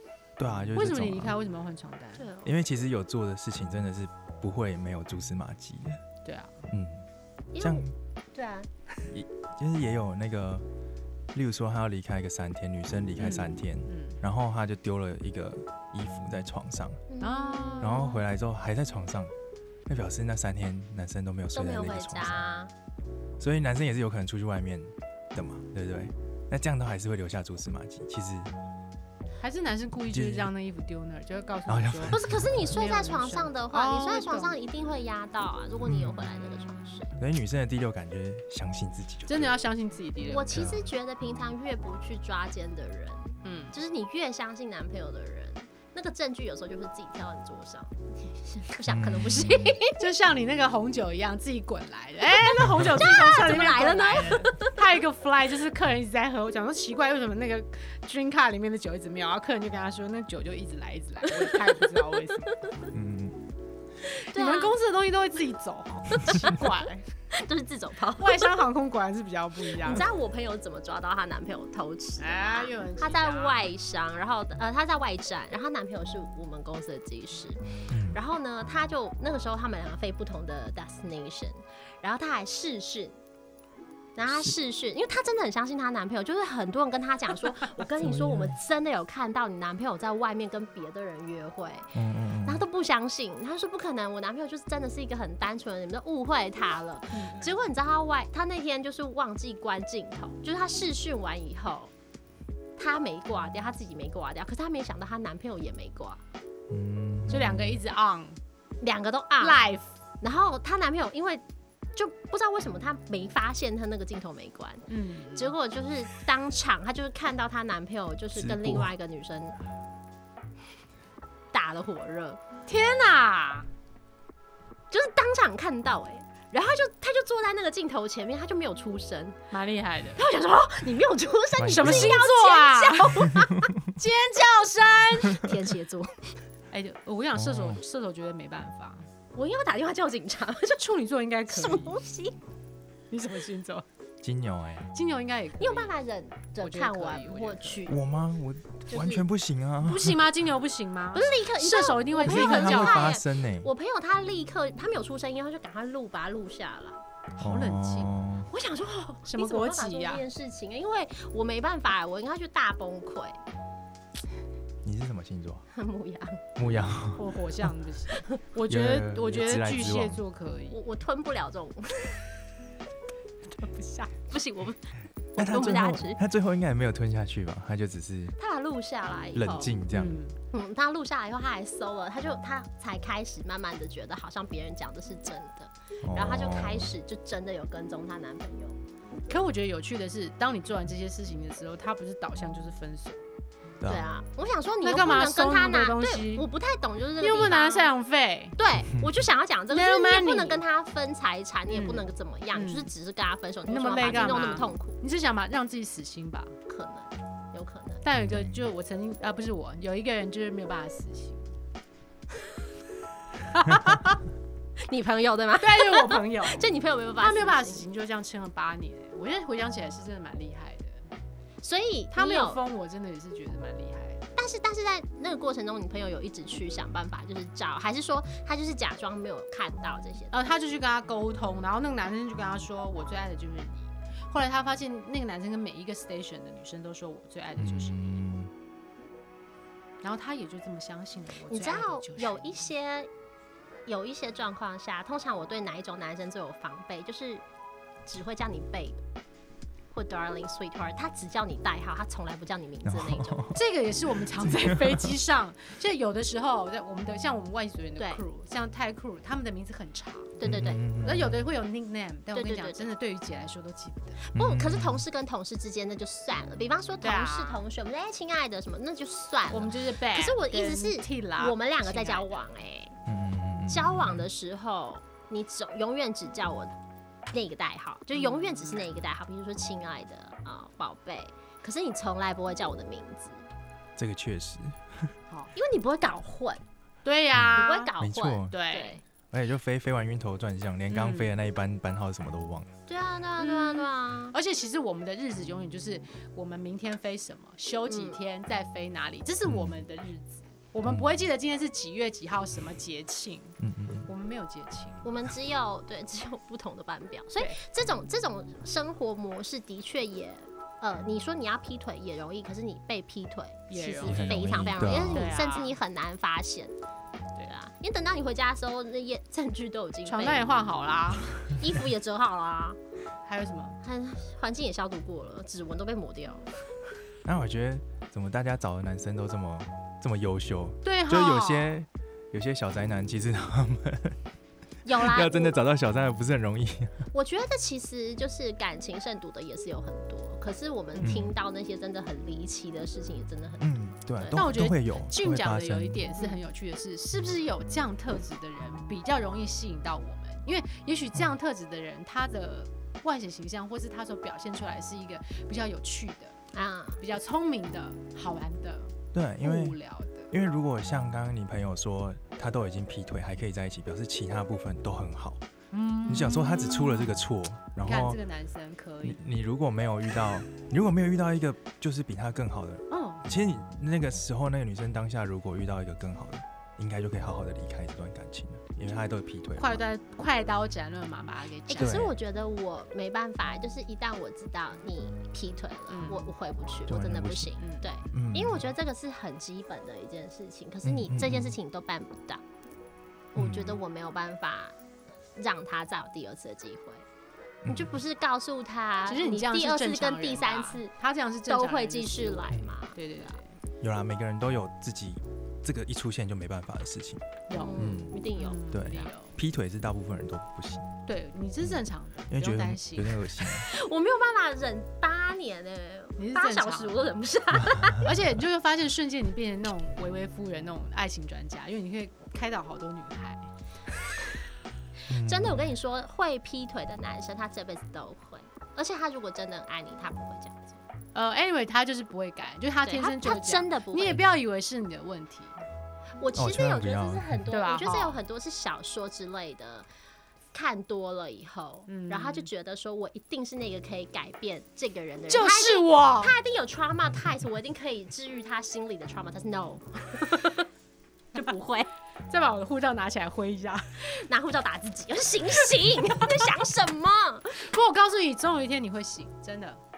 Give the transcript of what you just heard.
对啊，就是为什这么种你离啊开？为什么要换床单？对哦因为其实有做的事情真的是不会没有蛛丝马迹的，对啊，嗯，因为像对啊，就是也有那个，例如说她要离开一个三天，女生离开三天，嗯，然后她就丢了一个衣服在床上，嗯啊然后回来之后还在床上，那表示那三天男生都没有都睡在没那有个回床上，家，所以男生也是有可能出去外面的嘛，对不对？那这样都还是会留下蛛丝马迹。其实还是男生故意就是让那衣服丢那儿，就会告诉你然后说就不是，可是你睡没有在人床睡上的话，哦你睡在我床懂上一定会压到啊。如果你有回来那嗯个床睡，所以女生的第六感就是相信自己就对真的了要相信自己第六我感。其实觉得平常越不去抓奸的人，嗯，就是你越相信男朋友的人，那个证据有时候就是自己跳到你桌上。我想可能不是，嗯就像你那个红酒一样，自己滚来的。哎，那红 酒自己从车里面滚怎么来的？他有一个 fly 就是客人一直在喝，我讲说奇怪，为什么那个 drink card 里面的酒一直没有？然啊后客人就跟他说，那酒就一直来，一直来，我也他也不知道为什么。嗯，对你啊们，公司的东西都会自己走，好奇怪。都是自走 炮。外商航空果然 是比较不一样你知。道我朋友怎么抓到她男朋友偷吃？哎，又有人她在提到外商，然后呃，她在外站，然后她男朋友是我们公司的技师，嗯然后呢，她就那个时候他们两个飞不同的 destination，然后她还试训。然后她试训，因为她真的很相信她男朋友，就是很多人跟她讲 说，我跟你说，我们真的有看到你男朋友在外面跟别的人约会，嗯嗯然后都不相信，他说不可能，我男朋友就是真的是一个很单纯的人，你们都误会他了。结果你知道他外，他那天就是忘记关镜头，就是他试训完以后，他没挂掉，他自己没挂掉，可是他没想到她男朋友也没挂，嗯，就两个一直 on 两个都啊。 life，然后她男朋友因为就不知道为什么他没发现他那个镜头没关，嗯，结果就是当场她就是看到她男朋友就是直播跟另外一个女生打了火热。天哪！就是当场看到哎、然后他就他就坐在那个镜头前面，他就没有出声。蛮厉害的。然后我想说，哦你没有出声，你什么不是星座啊？尖叫声，天蝎座，哎、我跟你讲，射手、哦射手觉得没办法，我应该打电话叫警 察。这处女座应该可什么以。东西？你什么星座？金牛哎、金牛应该也可以。你有办法忍我忍觉得看可以完我觉得或可以去？我吗？我是完全不行啊，不行吗？金牛不行吗？不是立刻，哎你知道射手一定会我可朋是友因为很它会厉害发耶。生呢、欸我朋友他立刻他没有出声音，他就赶快录把它录下来。好冷静哦我想说，哦什么国你怎么办法籍呀啊做这件事情，欸因为我没办法，我应该去大崩 溃。你是什么星座？牧羊，牧羊。我火象不 行。我觉有有得有我觉直得来巨直蟹往座可以我。我吞不了这种， 不下。不行，我不那他吞不最下后去他最后应该也没有吞下去吧？他就只是他把它录下来以后，冷静这样。嗯嗯，他录下来以后，他还搜了，他就他才开始慢慢的觉得好像别人讲的是真的，嗯然后他就开哦。始就真的有跟踪她男朋友。可我觉得有趣的是，当你做完这些事情的时候，他不是导向就是分手，对对啊，啊，我想说你那又干不嘛能跟他搜那么拿，多东西对，我不太懂就是这个你又不地拿方赡养费，对，我就想要讲这个， No 就是你也不 money 能跟他分财产，你也不嗯能怎么样，嗯就是只是跟他分手，那你为么什累把自己干弄那嘛么痛苦？你是想把让自己死心吧？可能，有可能。但有一个，就是我曾经啊，不是我，有一个人就是没有办法死心。你朋友对 吗？对，就是我朋友，就你朋友没有办法，他没有办法死刑，就这样签了八年。欸我现在回想起来是真的蛮厉害的，所以他你没有有封我，真的也是觉得蛮厉害的。但是但是在那个过程中，你朋友有一直去想办法，就是找，还是说他就是假装没有看到这些？呃呃然后他就去跟他沟通，然后那个男生就跟他说：“我最爱的就是你。”后来他发现那个男生跟每一个 station 的女生都说：“我最爱的啊就是你。嗯，然后他也就这么相信了。我嗯你知最爱的道就是有你一些有一些状况下，通常我对哪一种男生最有防备，就是只会叫你 babe 或 darling sweetheart，他只叫你代号，他从来不叫你名字的那 种。这个也是我们常在飞 机上，就有的时候在我们的像我们外籍组员的对 crew，像泰 crew，他们的名字很长，对对对，嗯那有的会有 nickname，但对对我跟你对讲，对真的对于姐来说都记不得。不，可是同事跟同事之间那就算了，比方说同嗯对啊事、同学，我们说哎，亲爱的什么，那就算了。我们就是 bad，可是我的意思跟是 T 啦，我们两个在交亲爱的。往哎、嗯嗯嗯交往的时候，你总永远只叫我那个代号，就永远只是那一个代号，嗯比如说亲爱的啊，宝、贝。可是你从来不会叫我的名字，这个确实哦因为你不会搞混，对你呀，不会搞没混。错，啊对，对，而且就飞飞完晕头转向，连刚刚嗯飞的那一班班号什么都忘了。对啊，对啊，对啊，对啊。而且其实我们的日子永远就是我们明天飞什么，休几天再飞哪里，这是我们的日嗯子。我们不会记得今天是几月几号什么节庆，嗯嗯嗯，我们没有节庆。我们只有对只有不同的班表，所以对这种这种生活模式的确也，呃，你说你要劈腿也容易，可是你被劈腿也其实容易非常非常容对易，啊因为对你啊甚至你很难发现，对啊，因为等到你回家的时候，那些证据都已经床被单也换好啦，衣服也折好 啦，还有什么？还环境也消毒过了，指纹都被抹掉了。那我觉得怎么大家找的男生都这么这么优秀？对，就有。些有些小宅男，其实他们有 啦，要真的找到小宅男不是很容易。我觉得其实就是感情胜读的也是有很多，可是我们嗯听到那些真的很离奇的事情也真的很多。嗯，对 啊，对都但我觉得都会有，都俊会讲发的有一生。点是很有趣的是，是不是有这样特质的人比较容易吸引到我们？因为也许这样特质的人，他的外显形象或是他所表现出来是一个比较有趣的、啊，比较聪明的、好玩的、对，因不为无聊的。因为如果像刚刚你朋友说他都已经劈腿还可以在一起，表示其他部分都很好。嗯你想说他只出了这个错，然你看后这个男生可以你，你如果没有遇到，你如果没有遇到一个就是比他更好的，嗯，其实你那个时候那个女生当下如果遇到一个更好的，应该就可以好好的离开这段感情了，因为她都有劈腿了嘛。快刀快刀斩乱麻把他给哎、斩可了。是对我觉得我没办法，就是一旦我知道你劈腿了，嗯我我回不去，就我完真的全不不行。行嗯对，嗯因为我觉得这个是很基本的一件事情，可是嗯你嗯这件嗯事情你都办不到，嗯我觉得我没有办法让他再有第二次的机会。嗯你就不是告诉他，其实啊你这样第是二次正常跟人第三啦次他这样是正都常会人的继续思维来嘛？对对有啦，每个人都有自己这个一出现就没办法的事情。对，有嗯，一定有。嗯对啊有。劈腿是大部分人都不行，对你这是正常的，因为不觉用得担有心。点恶心。啊我没有办法忍八年呢、你是八正小常啊时我都忍不 下。而且你就会发现，瞬间你变成那种微微夫人那种爱情专家，因为你可以开导好多女孩。嗯真的，我跟你说，会劈腿的男生他这辈子都会，而且他如果真的很爱你，他不会这样做。呃，anyway，他就是不会改，就是他对天他生就他是这样。真的不会。你也不要以为是你的问题，我其哦实千有万不觉得要这是很多，对啊吧我觉得这哈有很多是小说之类的，看多了以后，嗯然后他就觉得说我一定是那个可以改变这个人的人，就他一是定我。他一定有 traumatize，我一定可以治愈他心里的 trauma，但是 no，就不会再把我的护照拿起来挥一下。拿护照打自己，我说醒 醒，你在想什么？不过我告诉你，总有一天你会醒，真的。